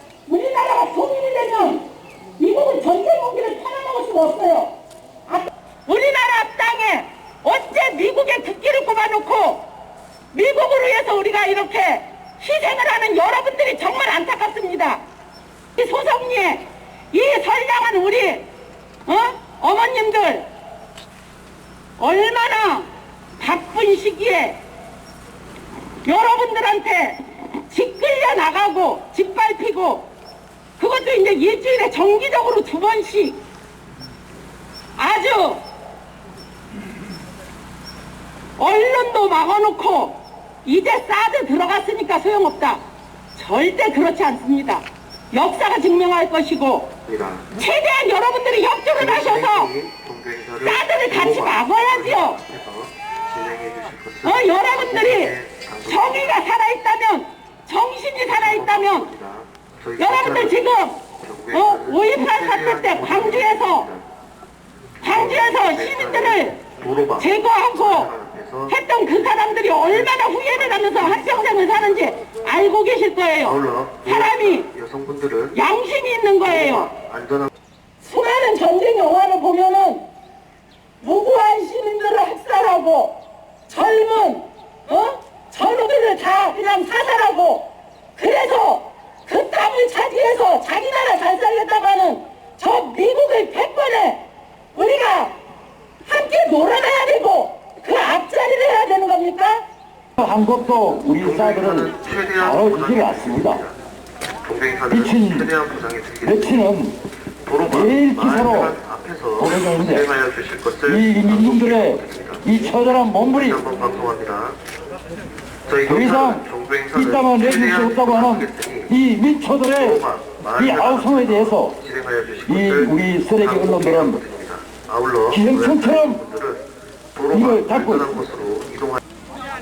우리나라가 통일이 되면 미국은 전쟁 무기를 팔아먹을 수가 없어요. 아, 우리나라 땅에 어째 미국의 국기를 꼽아놓고 미국을 위해서 우리가 이렇게 희생을 하는 여러분들이 정말 안타깝습니다. 이 소송리에 이 선량한 우리 어? 어머님들 얼마나 바쁜 시기에 여러분들한테 짓끌려 나가고 짓밟히고 그것도 이제 일주일에 정기적으로 두 번씩 아주 언론도 막아놓고 이제 사드 들어갔으니까 소용없다. 절대 그렇지 않습니다. 역사가 증명할 것이고 최대한 여러분들이 협조를 하셔서 사드를 같이 막아야지요. 어, 여러분들이 정의가 살아있다면 정신이 살아있다면 여러분들 지금 어, 5.18 사태 때 광주에서 광주에서 시민들을 제거하고 했던 그 사람들이 얼마나 후회를 하면서 한평생을 사는지 알고 계실 거예요. 사람이 양심이 있는 거예요. 수많은 전쟁 영화를 보면은 무고한 시민들을 학살하고 젊은 어 젊은이들 다 그냥 사살하고 그래서 그 땅을 차지해서 자기 나라 잘 살겠다고 하는 저 미국의 패권에 우리가 함께 놀아나야 되고 그 앞자리를 해야 되는 겁니까? 한 것도 우리 사들은 다뤄지지 않습니다. 미친 최대한 보장해 드리겠습니다. 며칠은 도로가 매일 기사로 것을 이 민중들의 이 처절한 몸부림 더 이상 이따만 내줄 수 없다고 하는 이 민초들의 이 아우성에 대해서 이 우리 쓰레기 언론들은 기생충처럼 이걸 닫고